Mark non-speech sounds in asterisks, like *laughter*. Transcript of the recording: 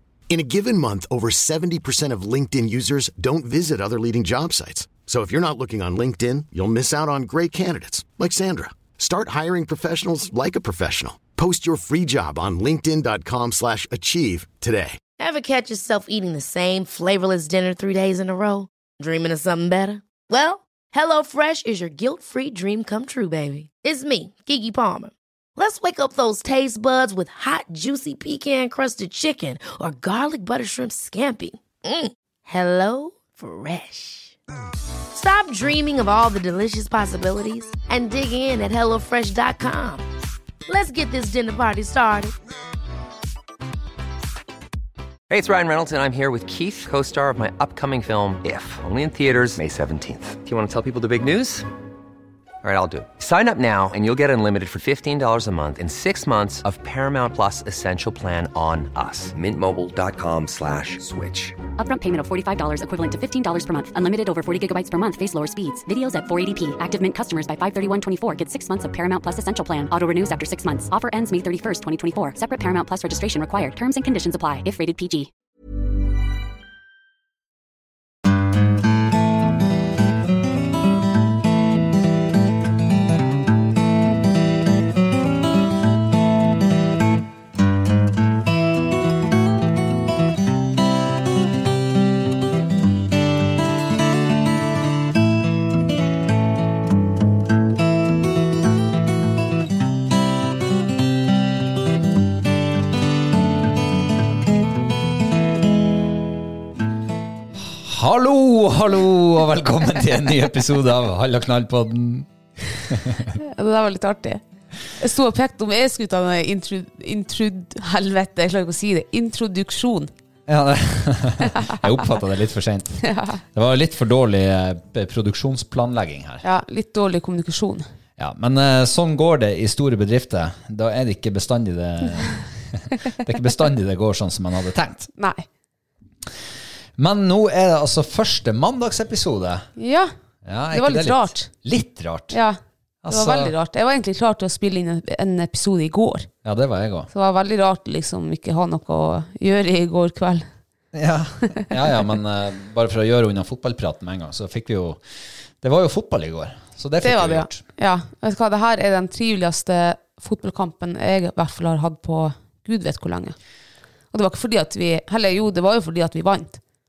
In a given month, over 70% of LinkedIn users don't visit other leading job sites. So if you're not looking on LinkedIn, you'll miss out on great candidates like Sandra. Start hiring professionals like a professional. Post your free job on linkedin.com slash achieve today. Ever catch yourself eating the same flavorless dinner three days in a row? Dreaming of something better? Well, HelloFresh is your guilt-free dream come true, baby. It's me, Gigi Palmer. Let's wake up those taste buds with hot, juicy pecan-crusted chicken or garlic butter shrimp scampi. Mm. Hello Fresh. Stop dreaming of all the delicious possibilities and dig in at HelloFresh.com. Let's get this dinner party started. Hey, it's Ryan Reynolds, and I'm here with Keith, co star of my upcoming film, If, only in theaters, May 17th. Do you want to tell people the big news? All right, I'll do it. Sign up now and you'll get unlimited for $15 a month and six months of Paramount Plus Essential Plan on us. Mintmobile.com slash switch. Upfront payment of $45 equivalent to $15 per month. Unlimited over 40 gigabytes per month. Face lower speeds. Videos at 480p. Active Mint customers by 531.24 get six months of Paramount Plus Essential Plan. Auto renews after six months. Offer ends May 31st, 2024. Separate Paramount Plus registration required. Terms and conditions apply if rated PG. Hallo, hallo, og velkommen til en ny episode av Halla knall-podden. Ja, Det der var litt artig. Jeg sto og pekte om jeg skulle ta noe intrud... intrud helvete, jeg klarer ikke å si det. Introduksjon. Ja, det- *laughs* jeg oppfatta det litt for seint. Det var litt for dårlig eh, p- produksjonsplanlegging her. Ja, litt dårlig kommunikasjon. Ja, men eh, sånn går det i store bedrifter. Da er det ikke bestandig det *laughs* Det er ikke bestandig det går sånn som man hadde tenkt. Nei. Men nå er det altså første mandagsepisode. Ja. Ja, er Det var ikke litt rart. Litt rart. ja. Det Altså- var veldig rart. Jeg var egentlig klar til å spille inn en- en episode i går. Altså, Ja, det var jeg òg. Så det var veldig rart liksom ikke ha noe å gjøre i går kveld. Ja. *laughs* ja, ja, men eh, bare for å gjøre unna fotballpraten med en gang, så fikk vi jo Det var jo fotball i går, så det fikk Det var vi det, ja. gjort. ja. Vet du hva, det her er den triveligste fotballkampen jeg i hvert fall har hatt på gud vet hvor lenge. Og det var ikke fordi at vi Heller jo, det var jo fordi at vi vant.